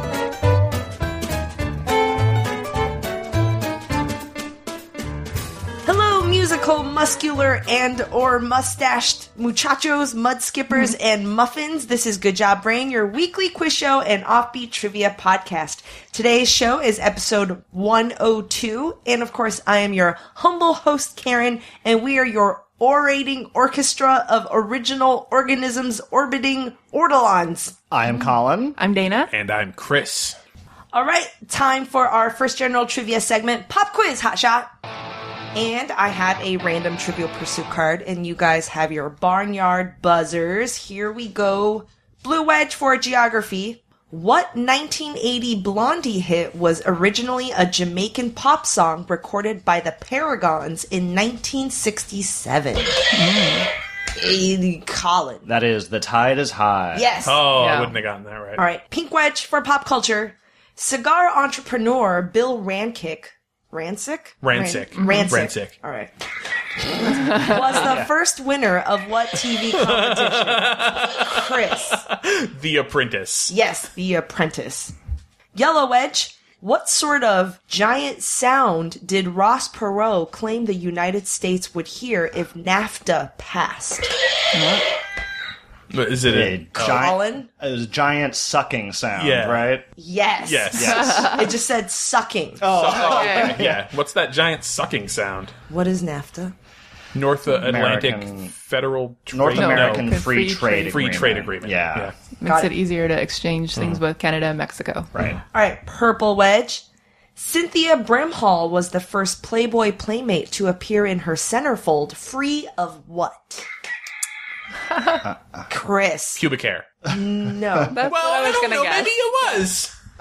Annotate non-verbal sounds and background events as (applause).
Hello, musical, muscular, and or mustached muchachos, mud skippers, and muffins. This is Good Job Brain, your weekly quiz show and offbeat trivia podcast. Today's show is episode 102, and of course, I am your humble host, Karen, and we are your orating orchestra of original organisms orbiting ortolans. I am Colin. I'm Dana. And I'm Chris. All right, time for our first general trivia segment pop quiz hotshot. And I have a random trivial pursuit card, and you guys have your barnyard buzzers. Here we go. Blue Wedge for geography. What 1980 Blondie hit was originally a Jamaican pop song recorded by the Paragons in 1967? Eh, Colin. That is, the tide is high. Yes. Oh, Yeah. I wouldn't have gotten that right. All right, pink wedge for pop culture. Cigar entrepreneur Bill Rankick, Rancic, Rancic. Ran- Rancic. Rancic. All right, (laughs) was the first winner of what TV competition? Chris. The Apprentice. Yes, The Apprentice. Yellow Wedge. What sort of giant sound did Ross Perot claim the United States would hear if NAFTA passed? Is it (laughs) A a. giant, oh, Colin? It was a giant sucking sound, Yeah. right? Yes. Yes. It just said sucking. Oh. Okay. yeah. What's that giant sucking sound? What is NAFTA? North Atlantic American- Federal Trade North no, American No. Free, Free Trade Trade- Free Agreement. Trade Agreement. Yeah. Makes Got it easier to exchange things with Canada and Mexico. Right. All right, Purple Wedge. Cynthia Brimhall was the first Playboy playmate to appear in her centerfold free of what? Chris. (laughs) Pubic hair. No. That's Well, what I, I was don't gonna know. guess. Maybe it was.